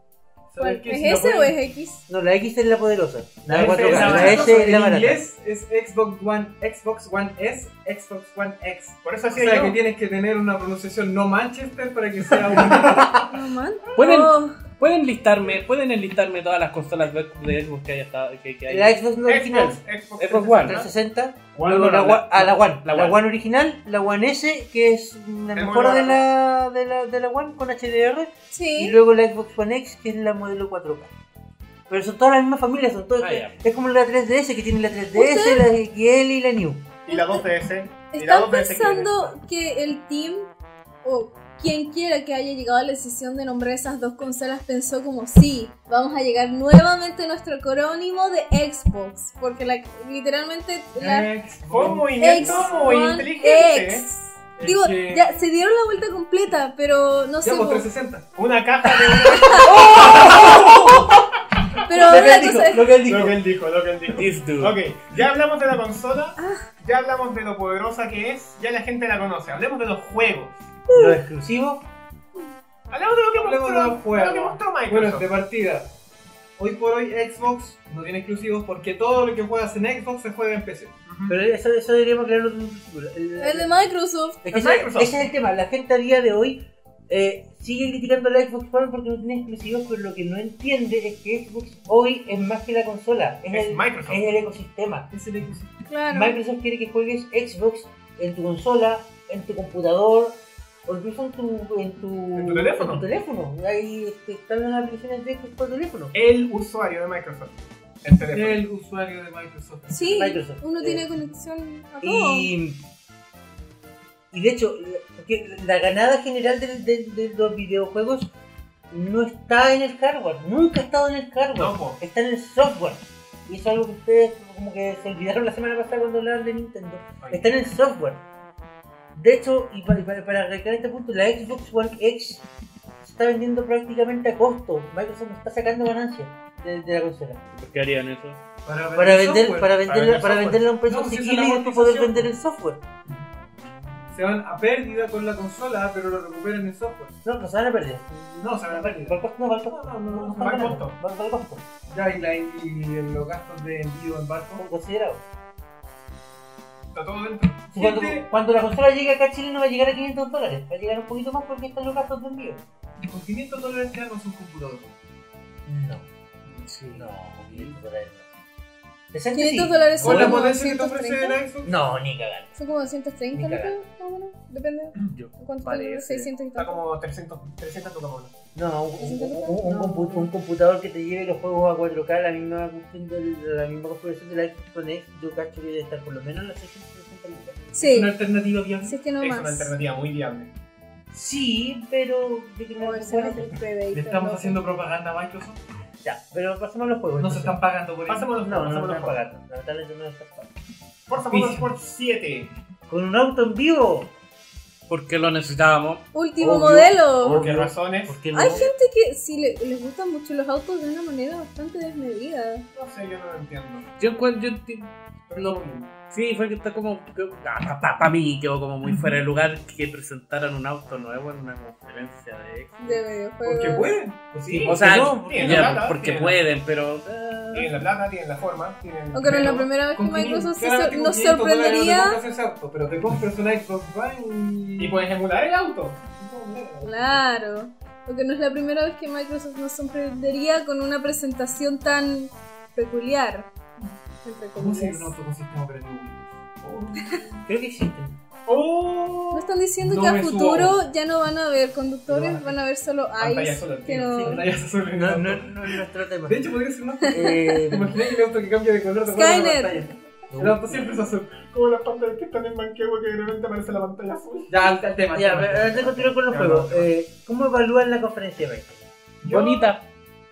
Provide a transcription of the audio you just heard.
¿Cuál? ¿Sabes qué? Si la ¿Es ese o ponen- es X? No, la X es la poderosa. La, Ese 4K, es la, barata. S es la En barata. inglés es Xbox One, Xbox One S, Xbox One X. Por eso O hacía sea yo. que tienes que tener una pronunciación no Manchester para que sea un... No, man. ¿Pueden, Oh. pueden listarme, pueden enlistarme todas las consolas de de Xbox que haya estado. Que, que hay. La Xbox no original, Xbox, Xbox, Xbox One. 360, One, luego no, la, no, One- ah, la One, la la One. One original, la One S, que es la Es muy mejor de barata. la, de, la, de la One con HDR, y Sí. luego la Xbox One X, que es la modelo 4K. Pero son todas las mismas familias, son todas, Ah, ya. es como la 3DS, que tiene la 3DS, la XL y la New. Y la 2DS. Y la ¿Estás 2DS que pensando que el team o quien quiera que haya llegado a la decisión de nombrar esas dos consolas pensó como sí, vamos a llegar nuevamente a nuestro acrónimo de Xbox, porque la- literalmente la Fue un movimiento muy One ¿eh? inteligente. X. Es Digo, que- ya se dieron la vuelta completa, pero no sé, Ya, pues, po, 360. Una caja de pero Lo que ahora él la dijo, cosa es lo que él dijo. lo que él dijo, lo que él dijo. This dude. Ok, ya hablamos de la consola, ya hablamos de lo poderosa que es, ya la gente la conoce. Hablemos de los juegos. Lo exclusivo. Hablamos de lo que Hablemos mostró, de los juegos. lo que mostró Bueno, Microsoft. de partida. Hoy por hoy Xbox no tiene exclusivos porque todo lo que juegas en Xbox se juega en PC. Ujú. Pero eso, eso deberíamos aclararlo de un futuro. El- el de Microsoft. Es que Es ese, Microsoft. ese es el tema. La gente a día de hoy eh, sigue criticando a la Xbox One porque no tiene exclusivos, pero lo que no entiende es que Xbox hoy es más que la consola, es, Es el, Microsoft. es el ecosistema. Es el exclusivo. Claro. Microsoft quiere que juegues Xbox en tu consola, en tu computador. O incluso en tu, en tu, En tu teléfono. en tu teléfono. Ahí este, están las aplicaciones de Xbox por teléfono. El usuario de Microsoft. El teléfono. El usuario de Microsoft. Sí, Microsoft. uno Eh, tiene conexión a todo. Y, y de hecho, la- porque la ganada general del- del- de, los videojuegos no está en el hardware, nunca ha estado en el hardware, No, po. está en el software. Y eso es algo que ustedes como que se olvidaron la semana pasada cuando hablaban de Nintendo. Ay. Está en el software. De hecho, y para, para, para recalcar este punto, la Xbox One X se está vendiendo prácticamente a costo. Microsoft no está sacando ganancias de, de la consola. ¿Por qué harían eso? Para el vender, software. para vender venderla, para software. venderla a un precio No, pues esa es la asequible y después poder amortización. vender el software. Se van a pérdida con la consola, pero lo recuperan en software. No, pues no se van a perder. No, se van a pérdida. Valcosto pues, no, Valcosto. No, no, no, no, no, va al Valcosto. costo. Val- Valcosto, Ya, y, la- y los gastos de envío en barco. como considerado. Está todo dentro. Si Cuando, Gente- cuando la consola llegue acá a Chile no va a llegar a 500 dólares, va a llegar un poquito más porque están los gastos de envío. Con 500 dólares te armas un computador. No. Sí. No, 500 dólares no. Decente 500 sí. dólares Con son la como potencia que te ofrece 230. el Xbox, No, ni cagar. Son como 230, Ni ¿no? Más o menos. Depende. Yo. ¿Cuánto Vale, te- ese. 600 y Está tanto. como 300, 300 lucas por uno. No, un, un- ¿Decente un- un no? compu- un computador que te lleve los juegos a 4K, la misma, cuestión del- la misma configuración de la Xbox One X, yo cacho que debe estar por lo menos en las 660 lucas. es Sí, una alternativa viable. si es que no Es una más. alternativa muy viable. Sí, pero yo creo que O no el es buena. Xbox Predator, Le estamos no sé. haciendo propaganda a Microsoft. Ya, pero pasemos a los juegos. No se entonces. están pagando por eso. Pasemos a los No, juegos, no, no pasemos me a han los juegos. pagado. Lamentablemente no me están pagando. Forza Vicio. Motorsport 7. Con un auto en vivo. Porque lo necesitábamos. Último Obvio. modelo. ¿Por qué razones? ¿Por qué no? Hay gente que si le- les gustan mucho los autos de una manera bastante desmedida. No sé, yo no lo entiendo. Yo encuentro. Yo, enti- Pero No. sí, fue que ah, está como. Para mí quedó como muy fuera de lugar que presentaran un auto nuevo en una conferencia de Xbox. De videojuegos. Porque pueden. Sí, O sea, no, porque no, ya, no, porque no. pueden, pero. eh, Tienen la plata, tienen la forma, tienen. Aunque no es la dinero. primera vez que Con 500 Microsoft se claramente sor- con nos 500 dólares no te sorprendería. compras ese auto, pero te compras un Xbox One y... Y puedes emular el auto. Claro. Porque no es la primera vez que Microsoft nos sorprendería con una presentación tan peculiar. Entre ¿Cómo se comillas. llama un auto con sistema operativo Windows? Creo que existen. ¡Oh! No están diciendo No que a me subo. futuro ya no van a haber conductores, No van a- van a haber solo Pantalla eyes. sola, Que tío. no... Ahora ya se suele No, el no, auto. no es nuestro tema. De hecho, podría ser un auto. Eh, ¿Te imaginas que el auto que cambia de color de acuerdo a la Skynet. pantalla? no. El auto siempre es azul. Como las pantallas que están en Manquehue que de repente aparece la pantalla azul. Ya, al, al tema. Ya, al tema. pero antes de continuar con los Ya, juegos, no, no. eh, ¿cómo evalúan la conferencia de Microsoft? Yo- Bonita,